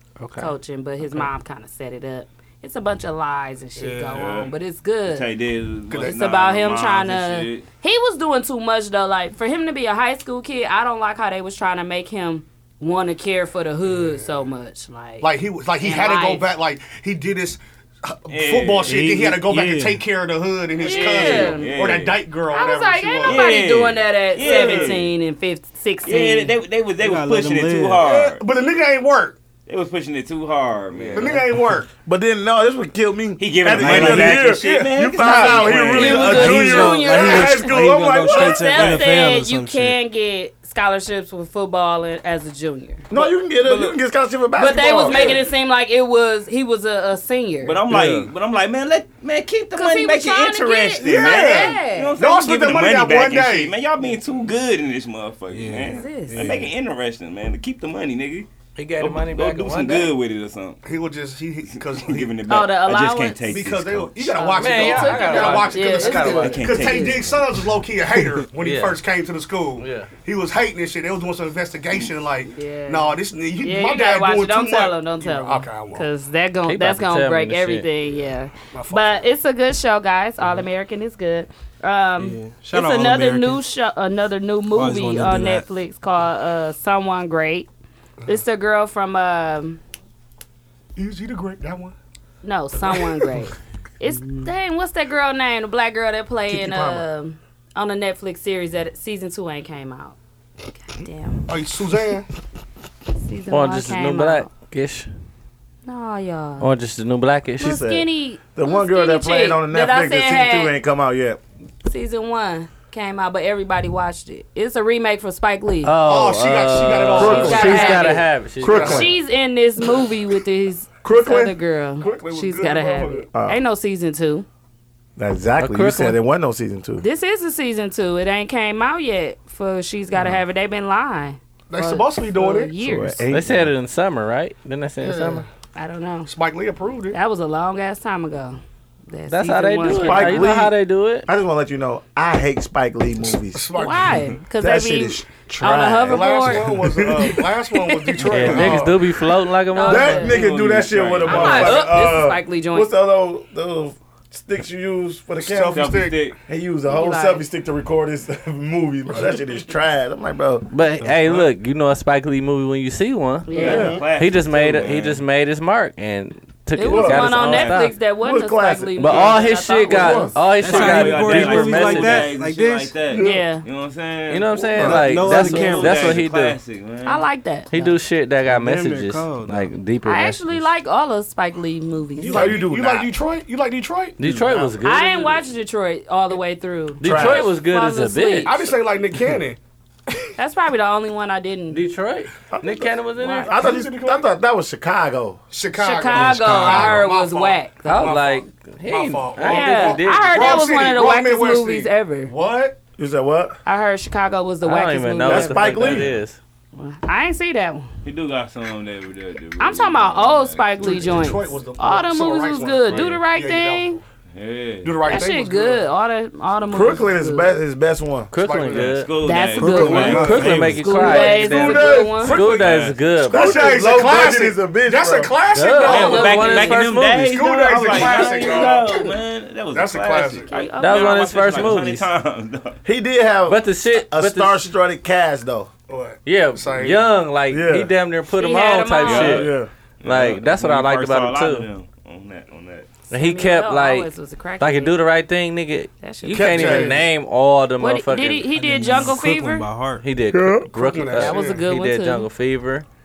Okay. coaching, but his mom kind of set it up. it's a bunch of lies and shit Yeah. go on, but it's good. Tay did It's what's nine about him moms trying and to- shit. He was doing too much though. Like for him to be a high school kid, I don't like how they was trying to make him want to care for the hood so much. Like, Like he was like he In had to go life. back. Like he did his uh, Yeah, football shit. then he had to go back and yeah. take care of the hood and his Yeah. cousin Yeah. or that dyke girl. I was whatever like, she ain't was. nobody Yeah. doing that at Yeah. seventeen and 15, sixteen. Yeah, they, they, they was they was gotta let pushing it them too live. hard. But the nigga ain't work. They was pushing it too hard, The man. nigga ain't work. But then no, this would kill me. He giving At the the end money of the back and year, shit, man. You It's find not out he playing. really He was a a junior in junior. high He school. I'm like, what? to NFL Steph or said some you shit. can get scholarships with football and- as a junior, No, you can get a, you can get scholarship for basketball. but they was making it seem like it was he was a, a senior. But I'm like, but I'm like, man, let man keep the 'Cause money, he make was it trying to get- interesting, Yeah. man. Yeah. You know what I'm saying? Don't You split give the money out back one and day. shit. man. Y'all being too good in this motherfucker, Yeah. man. This. Like, Make it interesting, man. To keep the money, nigga. He gave Go, the money go back do in some one day. good with it or something. He was just he because I'm giving it back. Oh, the I just can't allowance? take because this. they coach. you gotta watch Man, it. y'all- though. I gotta you gotta watch watch it. it because Yeah, it's good. because I can't Tay take it. Diggs' son was low key a hater when he Yeah. first came to the school. Yeah. he was hating and shit. They was doing some investigation like, Yeah. no, nah, this you, yeah, my dad you gotta watch doing it. Don't too tell much. him. Don't tell him. Okay, I won't. Cause that He gon' about that's to tell gonna me break the shit. everything, yeah. fault. But it's a good show, guys. All American is good. Um, Yeah. it's Shout out All another new American. show, another new Always movie wanted to on do that. Netflix called uh, "Someone Great." It's the girl from um, Is he the great that one? no, "Someone Great." It's dang, what's that girl name? The black girl that Keke playing Mm-hmm. Palmer. um on the Netflix series that season two ain't came out. God damn, Hey, Oh, Suzanne. season one Orange is the came new out. blackish. No, y'all. Orange is the new blackish. Little said- skinny. The little one girl that skinny played chick on the that I Netflix that said season had- two ain't come out yet. season one came out, but everybody watched it. It's a remake from Spike Lee. Oh, she got- she got it all. uh, She's She's gotta have gotta it. have it. She's Crooklyn. gotta- She's in this movie with this, this Crooklyn? other girl. Crooklyn was She's good, gotta have motherfucker. it. ain't no season two. Exactly. A You said Kirkland. there wasn't no season two. This is a season two. It ain't came out yet. For she's gotta have it. They've been lying They supposed to be doing for it. years. So it ain't- They said it in summer, right? Didn't they say in Yeah. summer? I don't know. Spike Lee approved it. That was a long ass time ago. That That's season how they do one it. came Spike Like, out. you Lee. know how they do it. I just want to let you know, I hate Spike Lee movies. Spike Why? Because That they shit be is on trash. a The last hoverboard. one was uh, last one was Detroit. Yeah, Uh, niggas do be floating like a That motherfucker. Yeah. nigga do that shit with a I'm motherfucker. like, oh, this is uh, Spike Lee joint. What's the other those sticks you use for the camera? Selfie Selfie stick. stick. He used a whole like- selfie stick to record his movie. Bro. That shit is trash. I'm like, bro, But hey, look, you know a Spike Lee movie when you see one. Yeah. He just made it. He just made his mark and took It was got one his on own Netflix stuff. that was wasn't a classic. Spike Lee. But movie, all which I his thought shit was got one. all his shit That's how got you deeper record messages. movies like that. Like like this. this. Yeah. You know what I'm saying? You know what I'm saying? No Like other that's camera. what, that's what he do. Classic, man. I like that. He though. do shit that got Damn near messages, cold, like deeper. I actually messages. like all of Spike Lee movies. you like you do You not. like Detroit? You like Detroit? Detroit was good. I ain't watched Detroit all the way through. Detroit was good Falls as a asleep. bitch. I just say like Nick Cannon. That's probably the only one I didn't. Detroit. Nick Cannon was in there. I thought, you, I thought that was Chicago. Chicago. Chicago, I heard My was fault. whack. I was like, he, My ain't- fault. I My Yeah, ain't I think heard he did. that. that Wrong was city, one of the wrong wackest Midwest movies city. ever. What? You said what? I heard Chicago was the I don't wackest even movie. know what That's the ever. Spike fuck that Lee. is. I ain't see that one. He do got some that we do. I'm talking about old Spike Lee joints. Detroit was the- All the the civil movies rights was one. good. Do the right Yeah, you thing. Do Yeah. the right That thing. shit was good. All the all the movies. Crooklyn was is good. best. Is best one. Crooklyn Spike good. School That's days. a good Crooklyn. one. Crooklyn make you School cry. days Damn. is a good one. School days is good. bro. That's Crooklyn a is low budget classic. is a bitch. That's bro. a classic. Yeah. though. Yeah, Back, One of his back in first them movies. days, School though, days I was is like, classic, "Yo, man, that was That's a a classic. classic. I- That man, was one I of his watched first it like 20 movies. times, though. He did have But the shit, a but the- star-studded cast though. What? yeah, Same. young, like Yeah. he damn near put He him had on 'em type on. shit. Like that's what I When liked first about saw a lot him of too. them On that, on that. And he Samuel kept L. like, Owens was a crackhead. like can do the right thing, nigga. That shit You was- can't Kept even saying. name all the What motherfucking. did he, he did? Jungle Fever. By heart. He did Brooklyn. That uh, was a good he one, did too. Jungle Fever.